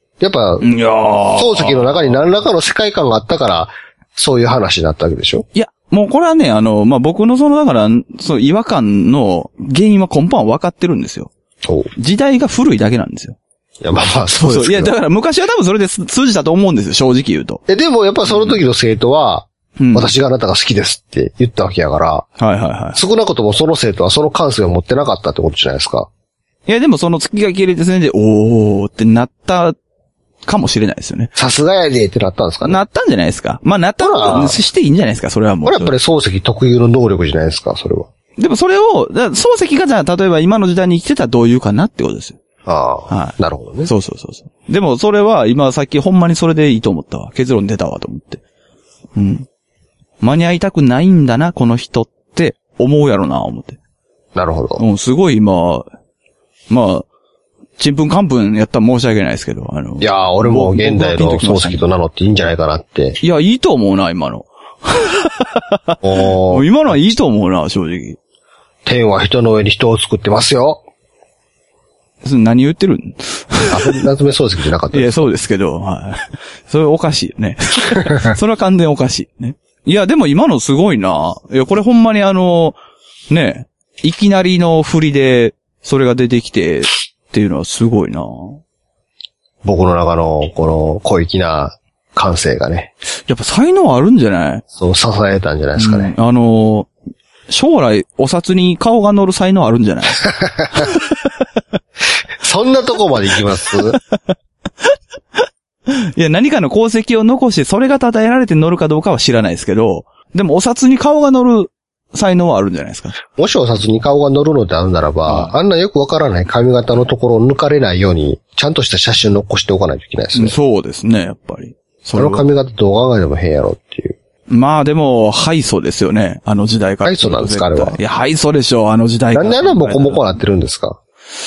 やっぱ、いやー漱石の中に何らかの世界観があったから、そういう話になったわけでしょいや、もうこれはね、あの、まあ、僕のその、だから、そう、違和感の原因は根本は分かってるんですよ。おうい時代が古いだけなんですよ。や、まあまあ、そうですいけや、ど。だから昔は多分それで通通じたと思うんですよ、正直言うと。え、でもやっぱその時の生徒は、うん。私があなたが好きですって言ったわけやから、はいはいはい。少なくともその生徒はその感性を持ってなかったってことじゃないですか。いや、でもその月が切れてせんで、おーってなったかもしれないですよね。さすがやでってなったんですかね。なったんじゃないですか。まあ、なったほららしていいんじゃないですか、それはもこれはやっぱう。り漱石特有の能力じゃないですか、それは。でもそれを、だ漱石がじゃあ、例えば今の時代に生きてたらどういうかなってことですよ。ああ、はなるほどね。そうそうそうそう。でもそれは今さっきほんまにそれでいいと思ったわ。結論出たわと思って。うん。間に合いたくないんだな、この人って思うやろな、思って。なるほど。うん、すごい今、まあ、ちんぷんかんぷんやったら申し訳ないですけど、あの。いやー、俺も現代僕のはピンときました漱石と名乗っていいんじゃないかな って。いや、いいと思うな、今の。おー今のはいいと思うな、正直。天は人の上に人を作ってま すよ。それ何言ってるんあ、夏目漱石じゃなかったいです。や、そうですけど、はい。 それおかしいよね。それは完全おかしい。ね。いや、でも今のすごいな。いや、これほんまにあの、ね、いきなりの振りで、それが出てきて、っていうのはすごいな。僕の中の、この、小粋な感性がね、やっぱ才能あるんじゃないそう支えたんじゃないですかね。うんあの、将来、お札に顔が乗る才能あるんじゃないそんなとこまで行きますいや、何かの功績を残して、それが称えられて乗るかどうかは知らないですけど、でもお札に顔が乗る才能はあるんじゃないですか。もしお札に顔が乗るのであるならば、あんなよくわからない髪型のところを抜かれないように、ちゃんとした写真を残しておかないといけないですね。そうですね、やっぱり。そそれのは髪型どう考えても変やろっていう。まあでも、敗訴ですよね。あの時代から。敗訴なんですかあれはいや、敗訴でしょう、あの時代なかんら。であんなボコボコなってるんですか